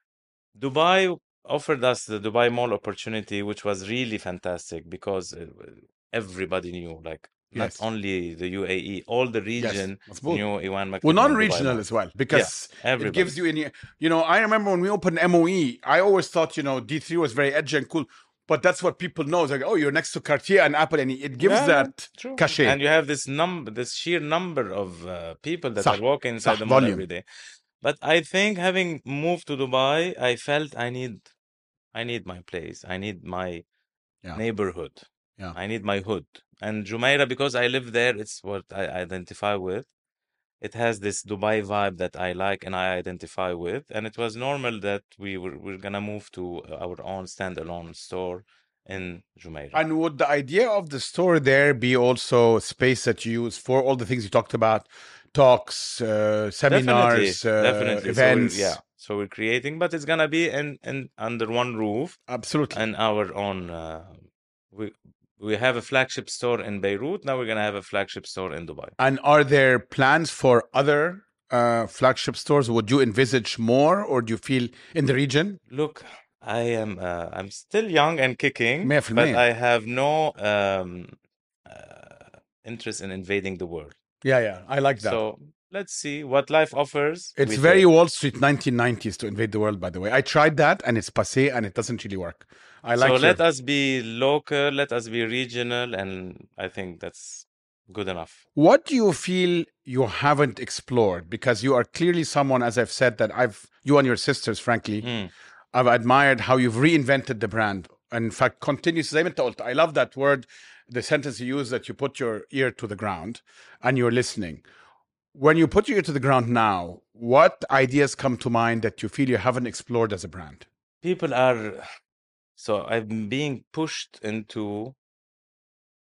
Dubai offered us the Dubai Mall opportunity, which was really fantastic because uh, everybody knew, like not Yes. only the UAE, all the region mazboot. knew Iwan Maktabi Well, non-regional as well, because it gives you any. You know, I remember when we opened MOE, I always thought you know D three was very edgy and cool, but that's what people know. It's like, oh, you're next to Cartier and Apple, and it gives yeah, that true. cachet. And you have this number, this sheer number of uh, people that صح. are walking inside صح. the mall volume. every day. But I think having moved to Dubai, I felt I need, I need my place. I need my yeah. neighborhood. Yeah. I need my hood. And Jumeirah, because I live there, it's what I identify with. It has this Dubai vibe that I like and I identify with. And it was normal that we were we're gonna move to our own standalone store in Jumeirah. And would the idea of the store there be also space that you use for all the things you talked about, talks, uh, seminars, definitely, uh, definitely. So events? yeah. So we're creating, but it's gonna be in, in under one roof absolutely. and our own. Uh, we we have a flagship store in Beirut. Now we're gonna have a flagship store in Dubai. And are there plans for other uh, flagship stores? Would you envisage more, or do you feel in the region? Look, I am uh, I'm still young and kicking, but I have no um, uh, interest in invading the world. Yeah, yeah, I like that. So let's see what life offers. It's very take. Wall Street 1990s to invade the world, by the way. I tried that and it's passé and it doesn't really work. I like. So your... let us be local. Let us be regional, and I think that's good enough. What do you feel you haven't explored? Because you are clearly someone, as I've said, that I've you and your sisters, frankly, mm. I've admired how you've reinvented the brand. In fact, continuous. I love that word, the sentence you use that you put your ear to the ground and you're listening. When you put your ear to the ground now, what ideas come to mind that you feel you haven't explored as a brand? People are so I'm being pushed into